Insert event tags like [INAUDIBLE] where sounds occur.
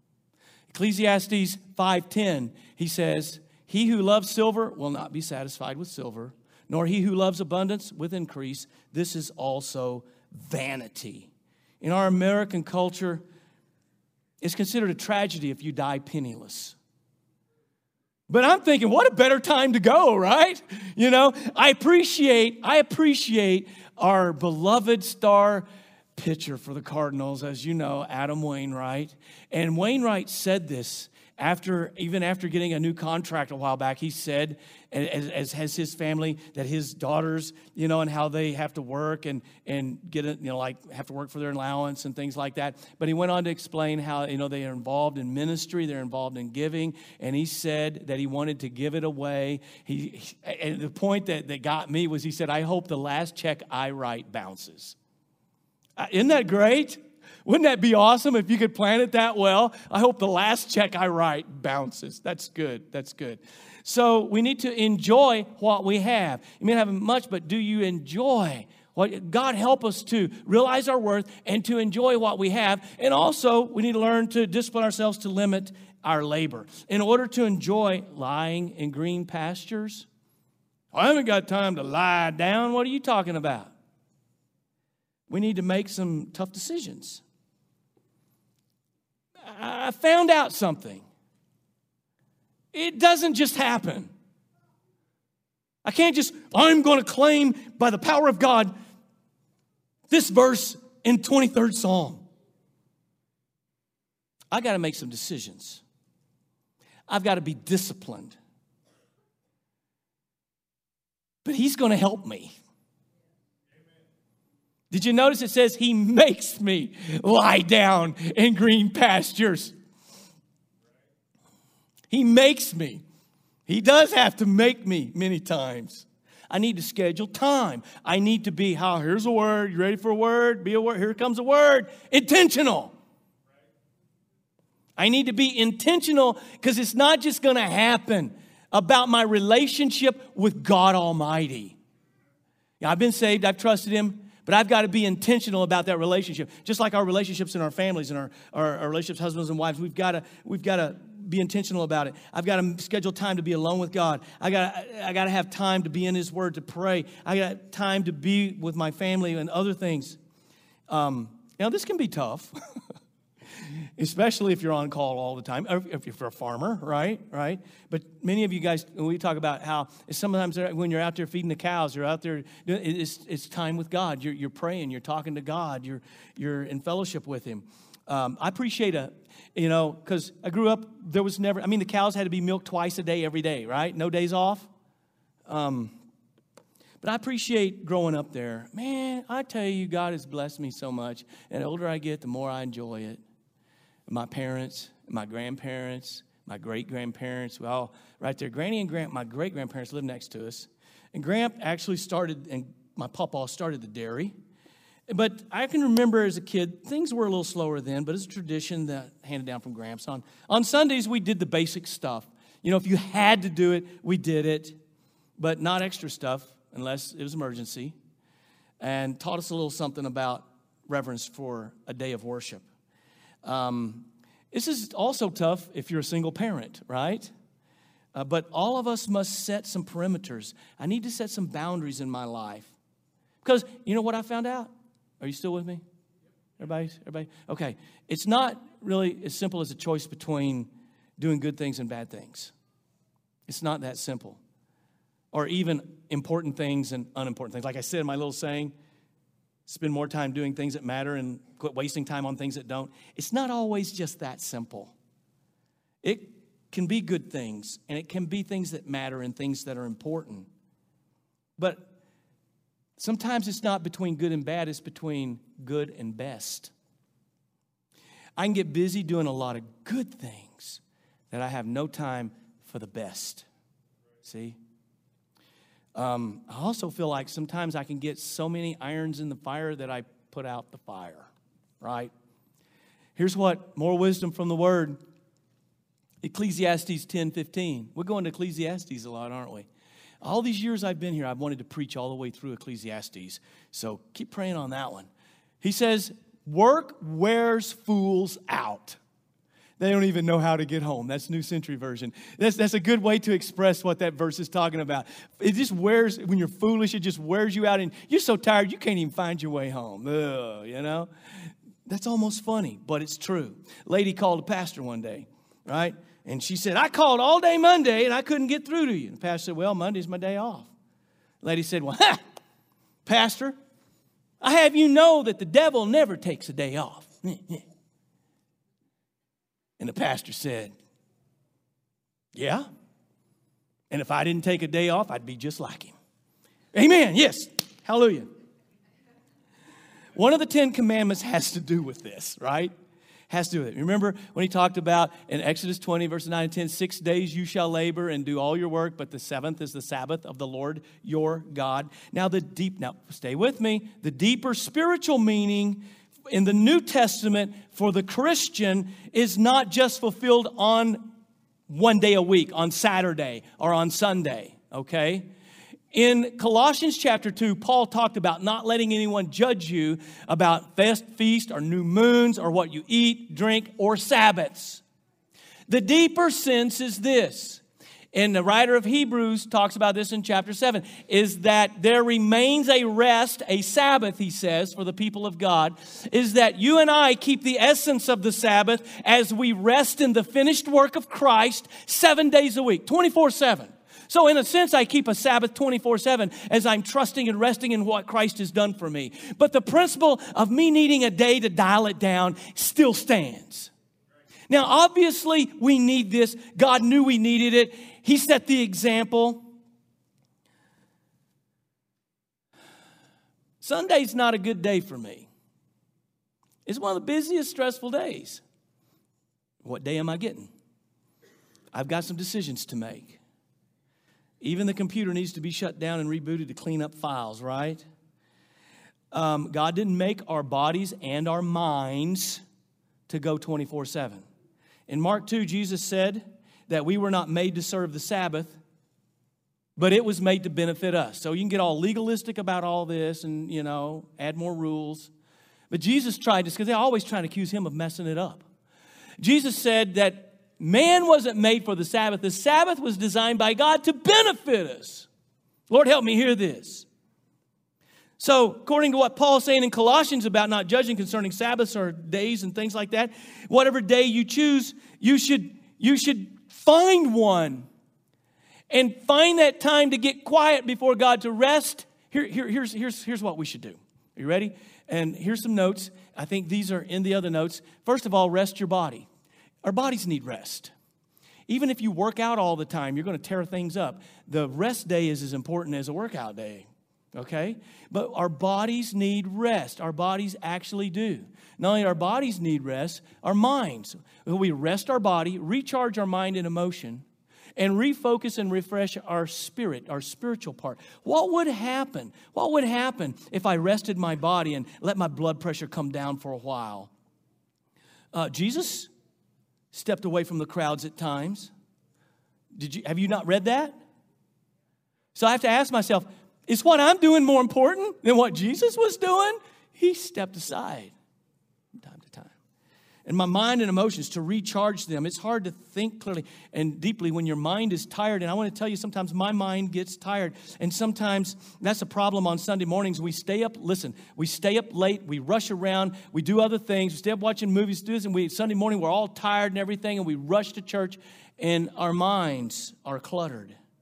Ecclesiastes 5:10, he says, "He who loves silver will not be satisfied with silver, nor he who loves abundance with increase. This is also vanity." In our American culture, it's considered a tragedy if you die penniless. But I'm thinking, what a better time to go, right? You know, I appreciate, I appreciate our beloved star pitcher for the Cardinals, as you know, Adam Wainwright. And Wainwright said this after even after getting a new contract a while back, he said, as, as has his family, that his daughters, you know, and how they have to work and and get it, you know, like have to work for their allowance and things like that. But he went on to explain how you know they are involved in ministry, they're involved in giving, and he said that he wanted to give it away. He, and the point that, that got me was he said, I hope the last check I write bounces. Uh, isn't that great? Wouldn't that be awesome if you could plan it that well? I hope the last check I write bounces. That's good. That's good. So we need to enjoy what we have. You may not have much, but do you enjoy what God help us to realize our worth and to enjoy what we have. And also, we need to learn to discipline ourselves to limit our labor. In order to enjoy lying in green pastures, I haven't got time to lie down. What are you talking about? We need to make some tough decisions. I found out something. It doesn't just happen. I can't just, I'm going to claim by the power of God this verse in 23rd Psalm. I got to make some decisions. I've got to be disciplined. But He's going to help me. Did you notice it says, He makes me lie down in green pastures? He makes me. He does have to make me many times. I need to schedule time. I need to be how here's a word. You ready for a word? Be a word. Here comes a word. Intentional. I need to be intentional because it's not just going to happen about my relationship with God Almighty. Yeah, I've been saved, I've trusted Him, but I've got to be intentional about that relationship. Just like our relationships in our families and our, our, our relationships, husbands and wives, we've got to, we've got to be intentional about it. I've got to schedule time to be alone with God. I got I got to have time to be in His Word to pray. I got time to be with my family and other things. Um, now this can be tough, [LAUGHS] especially if you're on call all the time. If you're a farmer, right, right. But many of you guys, we talk about how sometimes when you're out there feeding the cows, you're out there. It's, it's time with God. You're, you're praying. You're talking to God. You're you're in fellowship with Him. Um, I appreciate a, you know, because I grew up, there was never, I mean, the cows had to be milked twice a day, every day, right? No days off. Um, but I appreciate growing up there. Man, I tell you, God has blessed me so much. And the older I get, the more I enjoy it. My parents, my grandparents, my great grandparents, we all right there. Granny and Gramp, my great grandparents lived next to us. And Gramp actually started, and my papa started the dairy. But I can remember as a kid, things were a little slower then, but it's a tradition that handed down from Gramps. On, on Sundays, we did the basic stuff. You know, if you had to do it, we did it, but not extra stuff unless it was emergency. And taught us a little something about reverence for a day of worship. Um, this is also tough if you're a single parent, right? Uh, but all of us must set some perimeters. I need to set some boundaries in my life. Because you know what I found out? Are you still with me? Everybody? Everybody? Okay. It's not really as simple as a choice between doing good things and bad things. It's not that simple. Or even important things and unimportant things. Like I said in my little saying, spend more time doing things that matter and quit wasting time on things that don't. It's not always just that simple. It can be good things and it can be things that matter and things that are important. But Sometimes it's not between good and bad, it's between good and best. I can get busy doing a lot of good things that I have no time for the best. See? Um, I also feel like sometimes I can get so many irons in the fire that I put out the fire, right? Here's what more wisdom from the word Ecclesiastes 10 15. We're going to Ecclesiastes a lot, aren't we? All these years I've been here, I've wanted to preach all the way through Ecclesiastes. So keep praying on that one. He says, Work wears fools out. They don't even know how to get home. That's New Century Version. That's, that's a good way to express what that verse is talking about. It just wears, when you're foolish, it just wears you out, and you're so tired you can't even find your way home. Ugh, you know? That's almost funny, but it's true. Lady called a pastor one day, right? And she said, I called all day Monday and I couldn't get through to you. And the pastor said, Well, Monday's my day off. Lady said, Well, ha, [LAUGHS] Pastor, I have you know that the devil never takes a day off. [LAUGHS] And the pastor said, Yeah. And if I didn't take a day off, I'd be just like him. Amen. Yes. Hallelujah. One of the Ten Commandments has to do with this, right? has to do with it. Remember when he talked about in Exodus 20, verses 9 and 10, six days you shall labor and do all your work, but the seventh is the Sabbath of the Lord your God. Now, the deep, now stay with me, the deeper spiritual meaning in the New Testament for the Christian is not just fulfilled on one day a week, on Saturday or on Sunday, okay? In Colossians chapter 2, Paul talked about not letting anyone judge you about fest, feast, or new moons, or what you eat, drink, or Sabbaths. The deeper sense is this and the writer of Hebrews talks about this in chapter 7, is that there remains a rest, a Sabbath, he says, for the people of God, is that you and I keep the essence of the Sabbath as we rest in the finished work of Christ seven days a week, 24 7. So, in a sense, I keep a Sabbath 24 7 as I'm trusting and resting in what Christ has done for me. But the principle of me needing a day to dial it down still stands. Now, obviously, we need this. God knew we needed it. He set the example. Sunday's not a good day for me. It's one of the busiest, stressful days. What day am I getting? I've got some decisions to make. Even the computer needs to be shut down and rebooted to clean up files, right? Um, God didn't make our bodies and our minds to go 24 7. In Mark 2, Jesus said, that we were not made to serve the Sabbath, but it was made to benefit us. So you can get all legalistic about all this and, you know, add more rules. But Jesus tried this because they're always trying to accuse him of messing it up. Jesus said that man wasn't made for the Sabbath, the Sabbath was designed by God to benefit us. Lord, help me hear this. So, according to what Paul's saying in Colossians about not judging concerning Sabbaths or days and things like that, whatever day you choose, you should, you should Find one and find that time to get quiet before God to rest. Here, here, here's, here's, here's what we should do. Are you ready? And here's some notes. I think these are in the other notes. First of all, rest your body. Our bodies need rest. Even if you work out all the time, you're going to tear things up. The rest day is as important as a workout day, okay? But our bodies need rest. Our bodies actually do. Not only our bodies need rest, our minds. We rest our body, recharge our mind and emotion, and refocus and refresh our spirit, our spiritual part. What would happen? What would happen if I rested my body and let my blood pressure come down for a while? Uh, Jesus stepped away from the crowds at times. Did you, have you not read that? So I have to ask myself, is what I'm doing more important than what Jesus was doing? He stepped aside from time to time. and my mind and emotions to recharge them. It's hard to think clearly and deeply when your mind is tired. And I want to tell you, sometimes my mind gets tired. And sometimes that's a problem on Sunday mornings. We stay up, listen, we stay up late, we rush around, we do other things, we stay up watching movies, do this, and we Sunday morning we're all tired and everything, and we rush to church, and our minds are cluttered.